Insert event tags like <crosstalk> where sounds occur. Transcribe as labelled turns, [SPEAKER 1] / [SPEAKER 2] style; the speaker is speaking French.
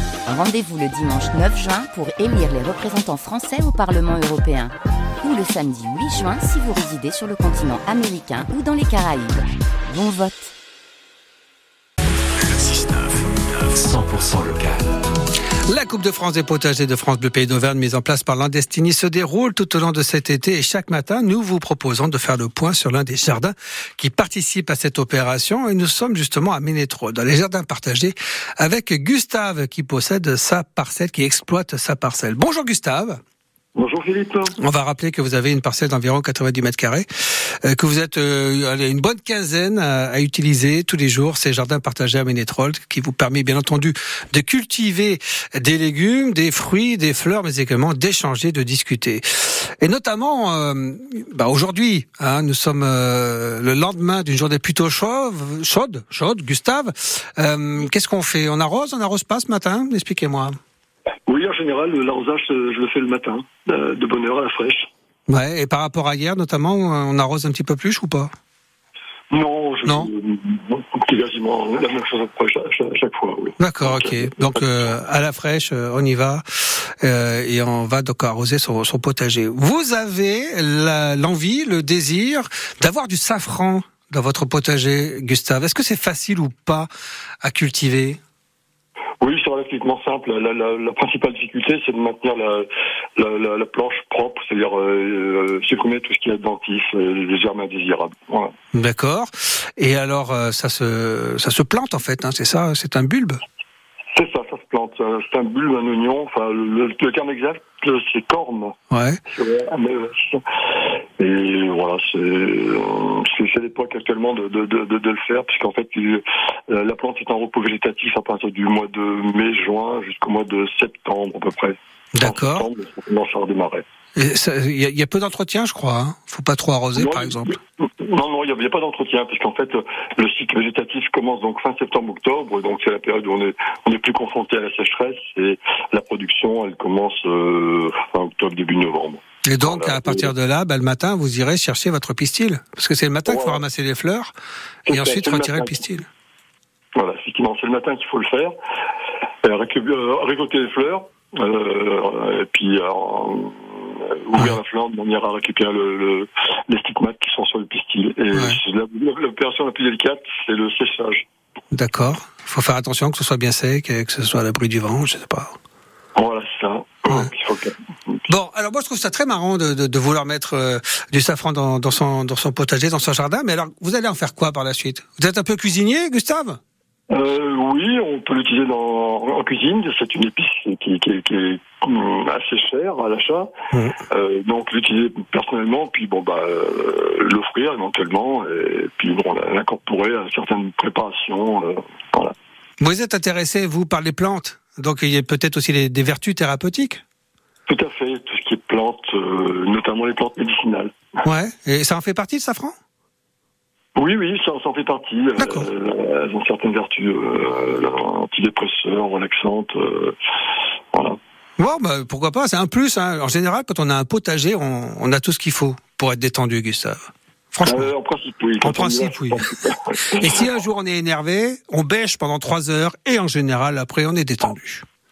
[SPEAKER 1] Rendez-vous le dimanche 9 juin pour élire les représentants français au Parlement européen. Ou le samedi 8 juin si vous résidez sur le continent américain ou dans les Caraïbes. Bon vote
[SPEAKER 2] 100% local.
[SPEAKER 3] La Coupe de France des potagers de France Bleu Pays d'Auvergne mise en place par Landestini se déroule tout au long de cet été et chaque matin nous vous proposons de faire le point sur l'un des jardins qui participent à cette opération et nous sommes justement à Ménétro dans les jardins partagés avec Gustave qui possède sa parcelle, qui exploite sa parcelle. Bonjour Gustave.
[SPEAKER 4] Bonjour Philippe.
[SPEAKER 3] On va rappeler que vous avez une parcelle d'environ 90 mètres carrés, que vous êtes euh, allez, une bonne quinzaine à, à utiliser tous les jours ces jardins partagés à Ménétrol, qui vous permet bien entendu de cultiver des légumes, des fruits, des fleurs, mais également d'échanger, de discuter. Et notamment, euh, bah aujourd'hui, hein, nous sommes euh, le lendemain d'une journée plutôt chaude, chaude, chaude. Gustave, euh, qu'est-ce qu'on fait? On arrose, on arrose pas ce matin? Expliquez-moi.
[SPEAKER 4] Oui, en général, l'arrosage, euh, je le fais le matin, euh, de bonne heure à la fraîche.
[SPEAKER 3] Ouais, et par rapport à hier, notamment, on arrose un petit peu plus ou pas?
[SPEAKER 4] Non, je,
[SPEAKER 3] Non?
[SPEAKER 4] euh, quasiment la même chose après chaque, fois, oui.
[SPEAKER 3] D'accord, ok. Donc euh, à la fraîche, euh, on y va euh, et on va donc arroser son, son potager. Vous avez l'envie, le désir d'avoir du safran dans votre potager, Gustave? Est-ce que c'est facile ou pas à cultiver?
[SPEAKER 4] Oui, c'est relativement simple. La, la- la principale difficulté, c'est de maintenir la, la, la- la planche propre, c'est-à-dire euh, euh, supprimer tout ce qui est dentif, euh, les germes indésirables. Voilà.
[SPEAKER 3] D'accord. Et alors euh, ça se ça se plante en fait, hein, c'est ça, c'est un bulbe?
[SPEAKER 4] C'est ça, ça se plante. C'est un bulbe, un oignon. Enfin, le, le terme exact, c'est corne.
[SPEAKER 3] Ouais.
[SPEAKER 4] Et voilà, c'est euh, l'époque actuellement de, de, de, de le faire, puisqu'en fait, il- euh, la plante est en repos végétatif à partir du mois de mai-juin jusqu'au mois de septembre à peu près.
[SPEAKER 3] D'accord.
[SPEAKER 4] Non, ça redémarrait.
[SPEAKER 3] Il y, a- il y a peu d'entretien, je crois. Hein. Faut pas trop arroser,
[SPEAKER 4] Non,
[SPEAKER 3] par exemple.
[SPEAKER 4] Non, non, il n'y a, il pas d'entretien, puisqu'en fait, le cycle végétatif commence donc fin septembre-octobre, donc c'est la période où on est, on est plus confronté à la sécheresse, et la production, elle commence euh, fin octobre, début novembre.
[SPEAKER 3] Et donc,
[SPEAKER 4] Voilà.
[SPEAKER 3] à partir de là, bah, le matin, vous irez chercher votre pistil. Parce que c'est le matin qu'il faut ramasser les fleurs et
[SPEAKER 4] ça,
[SPEAKER 3] ensuite
[SPEAKER 4] le
[SPEAKER 3] retirer le pistil.
[SPEAKER 4] Voilà, effectivement, c'est le matin qu'il faut le faire. Euh, euh, récolter les fleurs, euh, et puis euh, ouvrir la flamme de manière à récupérer le, le- les stigmates qui sont sur le pistil. Et
[SPEAKER 3] Ouais.
[SPEAKER 4] c'est la- l'opération la plus délicate, c'est le séchage.
[SPEAKER 3] D'accord. Il faut faire attention que ce soit bien sec et que ce soit à l'abri du vent, je sais pas.
[SPEAKER 4] Voilà, c'est ça.
[SPEAKER 3] Ouais.
[SPEAKER 4] Il faut que-
[SPEAKER 3] Bon, alors moi je trouve ça très marrant de, de, de vouloir mettre euh, du safran dans, dans, son, dans son potager, dans son jardin. Mais alors, vous allez en faire quoi par la suite? Vous êtes un peu cuisinier, Gustave?
[SPEAKER 4] Euh, oui, on peut l'utiliser en cuisine. C'est une épice qui, qui- qui est assez chère à l'achat.
[SPEAKER 3] Mhm.
[SPEAKER 4] Euh, donc l'utiliser personnellement, puis bon bah euh, l'offrir éventuellement, et puis bon l'incorporer à certaines préparations. euh, voilà.
[SPEAKER 3] Vous êtes intéressé, vous, par les plantes? Donc il y a peut-être aussi des vertus thérapeutiques?
[SPEAKER 4] Tout à fait, tout ce qui est plantes, euh, notamment les plantes médicinales.
[SPEAKER 3] Ouais. Et ça en fait partie, le safran?
[SPEAKER 4] Oui, oui, ça, ça en fait partie. Euh, elles ont certaines vertus euh, antidépresseurs, relaxantes. euh, voilà.
[SPEAKER 3] Bon, bah, pourquoi pas, c'est un plus. Hein. En général, quand on a un potager, on, on a tout ce qu'il faut pour être détendu, Gustave. Franchement.
[SPEAKER 4] Euh, en principe, oui.
[SPEAKER 3] En principe, oui. <laughs> Et si un jour on est énervé, on bêche pendant trois heures et en général, après, on est détendu.